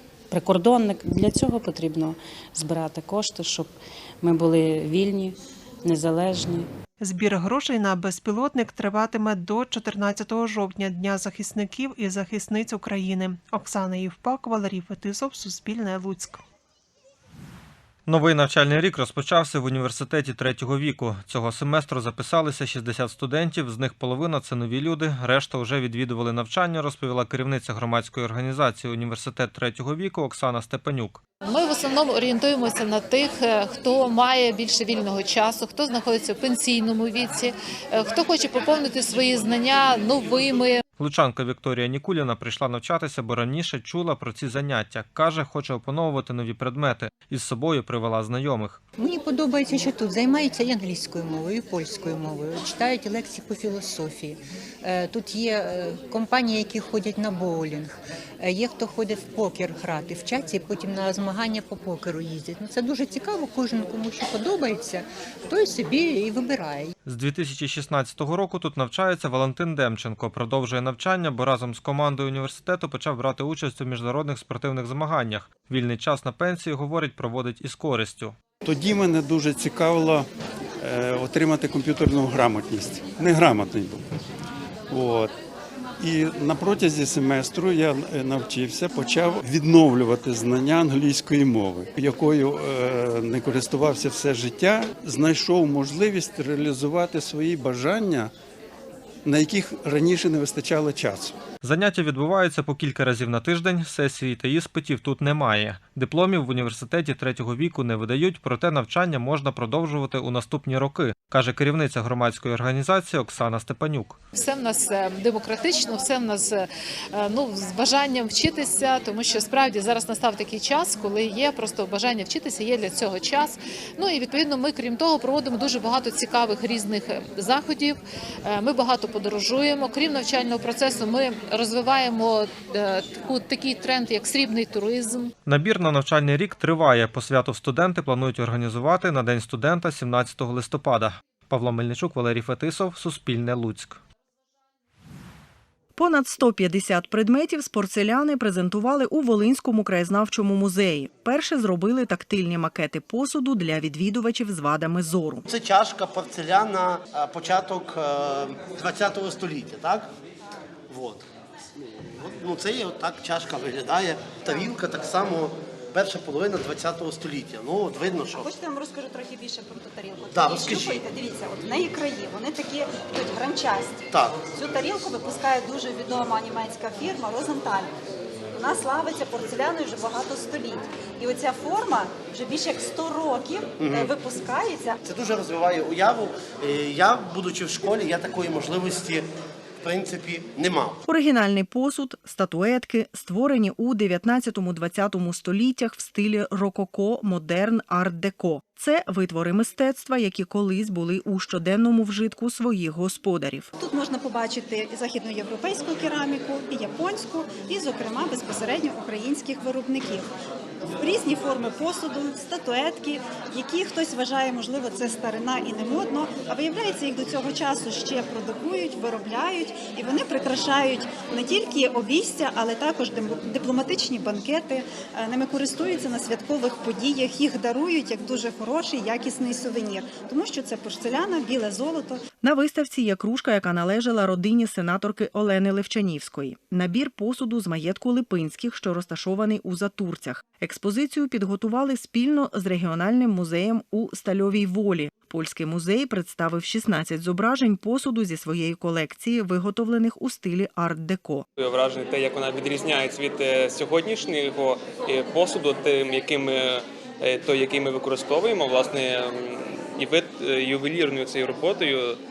прикордонник. Для цього потрібно збирати кошти, щоб ми були вільні, незалежні. Збір грошей на безпілотник триватиме до 14 жовтня Дня захисників і захисниць України. Оксана Євпак, Валерій Фетисов, Суспільне Луцьк. Новий навчальний рік розпочався в університеті третього віку. Цього семестру записалися 60 студентів, з них половина це нові люди. Решта вже відвідували навчання, розповіла керівниця громадської організації Університет третього віку Оксана Степанюк. Ми в основному орієнтуємося на тих, е, хто має більше вільного часу, хто знаходиться в пенсійному віці, е, хто хоче поповнити свої знання новими. Лучанка Вікторія Нікуліна прийшла навчатися, бо раніше чула про ці заняття. Каже, хоче опановувати нові предмети. Із собою привела знайомих. Мені подобається, що тут займаються і англійською мовою, і польською мовою, читають лекції по філософії. Е, Тут є е, компанії, які ходять на боулінг, Е, є хто ходить в покер грати, вчаться і потім на змагання по покеру їздять. Ну це дуже цікаво. Кожен кому що подобається, той собі і вибирає. З 2016 року тут навчається Валентин Демченко. Продовжує навчання, бо разом з командою університету почав брати участь у міжнародних спортивних змаганнях. Вільний час на пенсії, говорить, проводить із користю. Тоді мене дуже цікавило е, отримати комп'ютерну грамотність. Неграмотний був. От. І на протязі семестру я е, навчився, почав відновлювати знання англійської мови, якою е, не користувався все життя, знайшов можливість реалізувати свої бажання, на яких раніше не вистачало часу. Заняття відбуваються по кілька разів на тиждень. Сесії та іспитів тут немає. Дипломів в університеті третього віку не видають, проте навчання можна продовжувати у наступні роки, каже керівниця громадської організації Оксана Степанюк. Все в нас е, демократично, все в нас е, ну з бажанням вчитися, тому що справді зараз настав такий час, коли є просто бажання вчитися, є для цього час. Ну і відповідно, ми крім того проводимо дуже багато цікавих різних е, заходів. Е, Ми багато подорожуємо. Крім навчального процесу, ми розвиваємо е, таку такий тренд, як срібний туризм. Набір на навчальний рік триває. По святу студенти планують організувати на День студента 17 листопада. Павло Мельничук, Валерій Фетисов, Суспільне Луцьк. Понад 150 предметів з порцеляни презентували у Волинському краєзнавчому музеї. Перше зробили тактильні макети посуду для відвідувачів з вадами зору. Це чашка порцеляна, е, початок ХХ століття, так? Вот. От, Ну, це є так чашка виглядає. Тарілка так само перша половина ХХ століття. Ну, от видно, що. Хочете, я вам розкажу трохи більше про ту тарілку? Да, розкажіть. дивіться, от в неї краї, вони такі йдуть гранчасті. Так. Цю тарілку випускає дуже відома німецька фірма Розенталь. Вона славиться порцеляною вже багато століть. І оця форма вже більше як 100 років Мгм. випускається. Це дуже розвиває уяву. Е, Я, будучи в школі, я такої можливості принципі не мав. Оригінальний посуд, статуетки, створені у 19-20 століттях в стилі рококо, модерн, арт-деко. Це витвори мистецтва, які колись були у щоденному вжитку своїх господарів. Тут можна побачити і західноєвропейську кераміку, і японську, і, зокрема, безпосередньо українських виробників. Різні форми посуду, статуетки, які хтось вважає, можливо, це старина і не модно. А виявляється, їх до цього часу ще продукують, виробляють, і вони прикрашають не тільки обійстя, але також дипломатичні банкети. Е, Ними користуються на святкових подіях, їх дарують як дуже хороший, якісний сувенір, тому що це порцеляна, біле золото. На виставці є кружка, яка належала родині сенаторки Олени Левчанівської. Набір посуду з маєтку Липинських, що розташований у Затурцях. Експозицію підготували спільно з регіональним музеєм у Стальовій Волі. Польський музей представив 16 зображень посуду зі своєї колекції, виготовлених у стилі арт-деко. Я вражений те, як вона відрізняється від е, сьогоднішнього е, посуду, тим, яким е, той, який ми використовуємо, власне, і вид ювелірною цією роботою,